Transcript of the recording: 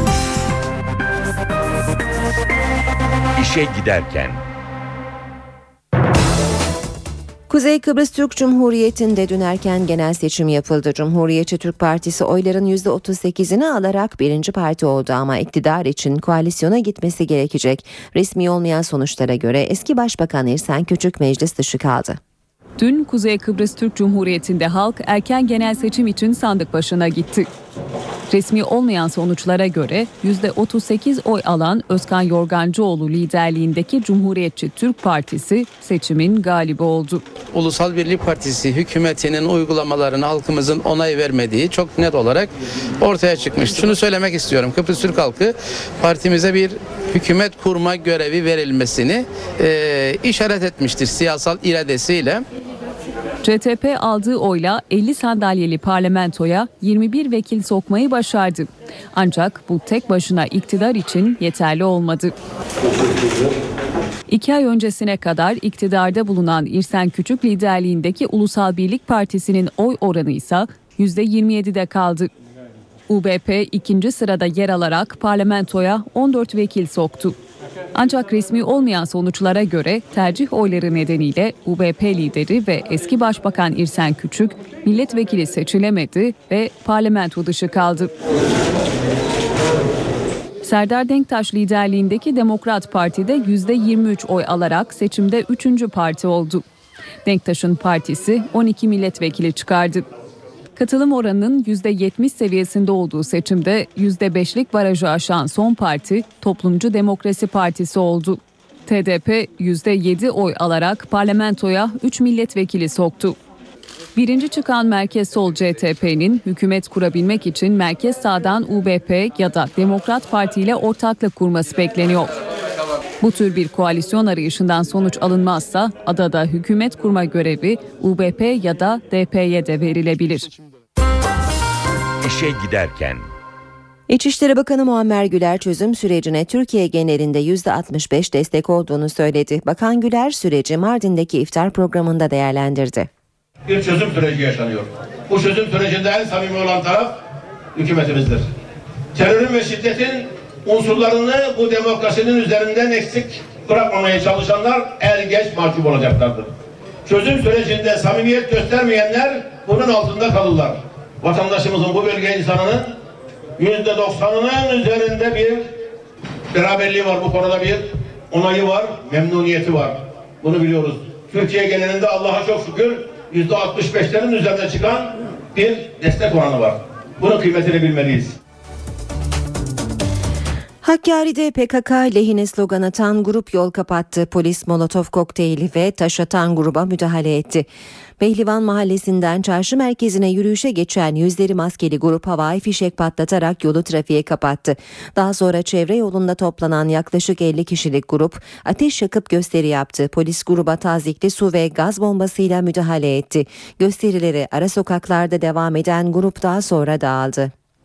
İşe giderken. Kuzey Kıbrıs Türk Cumhuriyeti'nde dün erken genel seçim yapıldı. Cumhuriyetçi Türk Partisi oyların %38'ini alarak birinci parti oldu ama iktidar için koalisyona gitmesi gerekecek. Resmi olmayan sonuçlara göre eski Başbakan İrsen Küçük meclis dışı kaldı. Dün Kuzey Kıbrıs Türk Cumhuriyeti'nde halk erken genel seçim için sandık başına gitti. Resmi olmayan sonuçlara göre %38 oy alan Özkan Yorgancıoğlu liderliğindeki Cumhuriyetçi Türk Partisi seçimin galibi oldu. Ulusal Birlik Partisi hükümetinin uygulamalarını halkımızın onay vermediği çok net olarak ortaya çıkmıştır. Şunu söylemek istiyorum. Kıbrıs Türk halkı partimize bir hükümet kurma görevi verilmesini e, işaret etmiştir siyasal iradesiyle. CTP aldığı oyla 50 sandalyeli parlamentoya 21 vekil sokmayı başardı. Ancak bu tek başına iktidar için yeterli olmadı. İki ay öncesine kadar iktidarda bulunan İrsen Küçük liderliğindeki Ulusal Birlik Partisi'nin oy oranı ise %27'de kaldı. UBP ikinci sırada yer alarak parlamentoya 14 vekil soktu. Ancak resmi olmayan sonuçlara göre tercih oyları nedeniyle UBP lideri ve eski başbakan İrsen Küçük milletvekili seçilemedi ve parlamento dışı kaldı. Serdar Denktaş liderliğindeki Demokrat Parti'de %23 oy alarak seçimde 3. parti oldu. Denktaş'ın partisi 12 milletvekili çıkardı. Katılım oranının %70 seviyesinde olduğu seçimde %5'lik barajı aşan son parti Toplumcu Demokrasi Partisi oldu. TDP %7 oy alarak parlamentoya 3 milletvekili soktu. Birinci çıkan Merkez Sol CTP'nin hükümet kurabilmek için Merkez Sağ'dan UBP ya da Demokrat Parti ile ortaklık kurması bekleniyor. Bu tür bir koalisyon arayışından sonuç alınmazsa adada hükümet kurma görevi UBP ya da DP'ye de verilebilir. İşe giderken. İçişleri Bakanı Muammer Güler çözüm sürecine Türkiye genelinde %65 destek olduğunu söyledi. Bakan Güler süreci Mardin'deki iftar programında değerlendirdi. Bir çözüm süreci yaşanıyor. Bu çözüm sürecinde en samimi olan taraf hükümetimizdir. Terörün ve şiddetin unsurlarını bu demokrasinin üzerinden eksik bırakmamaya çalışanlar er geç mahcup olacaklardır. Çözüm sürecinde samimiyet göstermeyenler bunun altında kalırlar. Vatandaşımızın bu bölge insanının yüzde doksanının üzerinde bir beraberliği var bu konuda bir onayı var, memnuniyeti var. Bunu biliyoruz. Türkiye genelinde Allah'a çok şükür yüzde 65'lerin üzerinde çıkan bir destek oranı var. Bunun kıymetini bilmeliyiz. Hakkari'de PKK lehine slogan atan grup yol kapattı. Polis molotof kokteyli ve taş atan gruba müdahale etti. Pehlivan mahallesinden çarşı merkezine yürüyüşe geçen yüzleri maskeli grup havai fişek patlatarak yolu trafiğe kapattı. Daha sonra çevre yolunda toplanan yaklaşık 50 kişilik grup ateş yakıp gösteri yaptı. Polis gruba tazikli su ve gaz bombasıyla müdahale etti. Gösterileri ara sokaklarda devam eden grup daha sonra dağıldı.